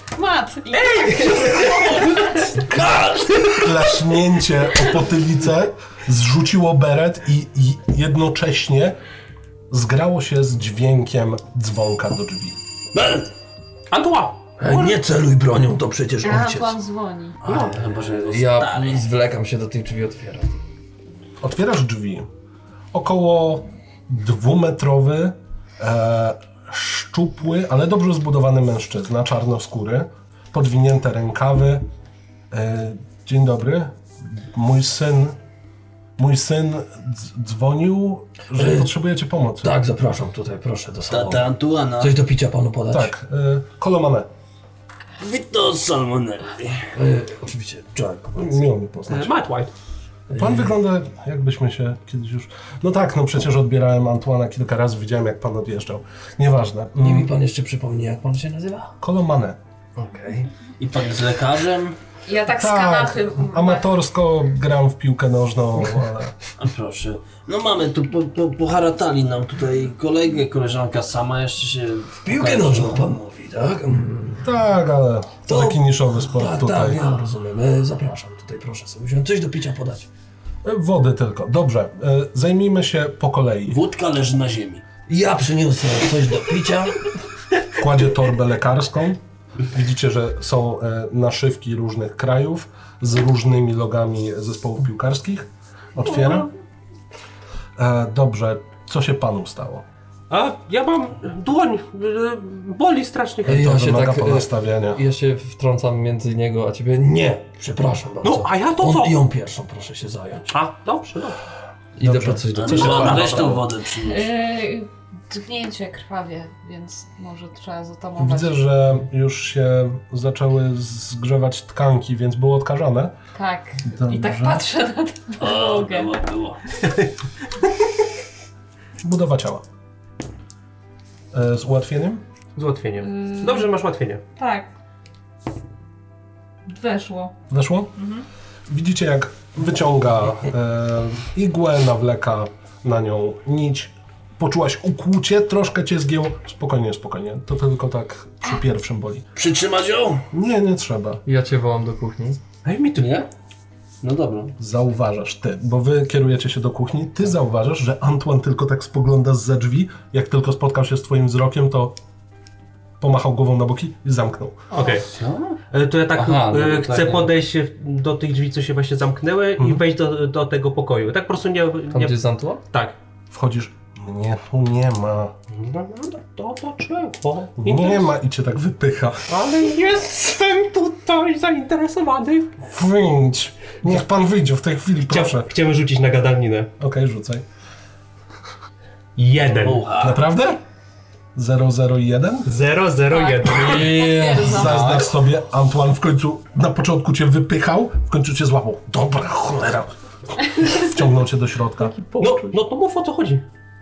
Mat. Klaśnięcie o potylicę zrzuciło beret i, i jednocześnie zgrało się z dźwiękiem dzwonka do drzwi. Antua. E, Nie celuj bronią, to przecież ojciec. Antoine dzwoni. Ja zwlekam się do tych drzwi, otwieram. Otwierasz drzwi. Około dwumetrowy, e, szczupły, ale dobrze zbudowany mężczyzna, czarnoskóry, podwinięte rękawy. E, dzień dobry. Mój syn. Mój syn dz- dzwonił, że potrzebujecie pomocy. E, Tak, zapraszam tutaj, proszę, do salonu. Antuana. Coś do picia panu podać? Tak, e, Kolomane. Wito salmonelli. E, oczywiście, Jack. Miło mi poznać. E, Matt White. E, Pan wygląda, jakbyśmy się kiedyś już. No tak, no przecież odbierałem Antuana kilka razy, widziałem jak pan odjeżdżał. Nieważne. Mm, Nie mi pan jeszcze przypomni, jak pan się nazywa? Kolomane. Okej. I pan z lekarzem? Ja tak z Tak, kanapy... amatorsko gram w piłkę nożną, ale A proszę. No mamy tu, po, po, poharatali nam tutaj kolegę, koleżanka sama jeszcze się... W Piłkę nożną pan mówi, tak? Mm. tak, ale to To- taki niszowy sport Tak, tak, tutaj. ja rozumiem. E, Zapraszam tutaj, proszę sobie wziąć. Coś do picia podać. E, Wody tylko. Dobrze, e, zajmijmy się po kolei. Wódka leży na ziemi. Ja przyniosę coś do picia. Kładzie torbę lekarską. Widzicie, że są e, naszywki różnych krajów z różnymi logami zespołów piłkarskich. Otwiera. No. E, dobrze, co się panu stało? A ja mam dłoń. e, Boli strasznie. Ej, To Ja się wymaga tak, e, ponastawiania. Ja się wtrącam między niego a ciebie. Nie! Nie, przepraszam bardzo. No, a ja to On- co? Ją pierwszą proszę się zająć. A, dobrze, dobrze. Idę po coś do Co się Dobra, No, weź tą wodę przynieś. Yy, Tgnięcie krwawie, więc może trzeba zatamować. Widzę, że już się zaczęły zgrzewać tkanki, więc było odkażane. Tak. I tak Dobrze. patrzę na tę O, podłogę. było, było. Budowa ciała. E, Z ułatwieniem? Z ułatwieniem. Yy, Dobrze, masz ułatwienie. Tak. Weszło. Weszło? Widzicie, jak wyciąga e, igłę, nawleka na nią nić. Poczułaś ukłucie, troszkę cię zgięło. Spokojnie, spokojnie. To tylko tak przy pierwszym boli. Przytrzymać ją? Nie, nie trzeba. Ja cię wołam do kuchni. Ej, mi tu. Nie? No dobra. Zauważasz ty, bo wy kierujecie się do kuchni, ty zauważasz, że Antoine tylko tak spogląda za drzwi, jak tylko spotkał się z twoim wzrokiem, to pomachał głową na boki i zamknął. Okej. E, To ja tak Mhm. Aha, no e, to chcę tak, nie. podejść do tych drzwi, co się właśnie zamknęły i wejść do, do tego pokoju. Tak po prostu nie... Tam nie gdzie jest Antua? tak. Wchodzisz, mnie tu nie ma, No, no, to dlaczego? nie ma i cię tak wypycha. Ale jestem tutaj zainteresowany. Wyjdź, niech pan wyjdzie w tej chwili, proszę. Chciałem rzucić na gadaninę. Okej, rzucaj. Jeden. Ucha. Naprawdę? 001? 001. Zaznacz sobie, Antoine w końcu na początku cię wypychał, w końcu cię złapał. Dobra, cholera. Wciągnął cię do środka. No, no to mów o co chodzi.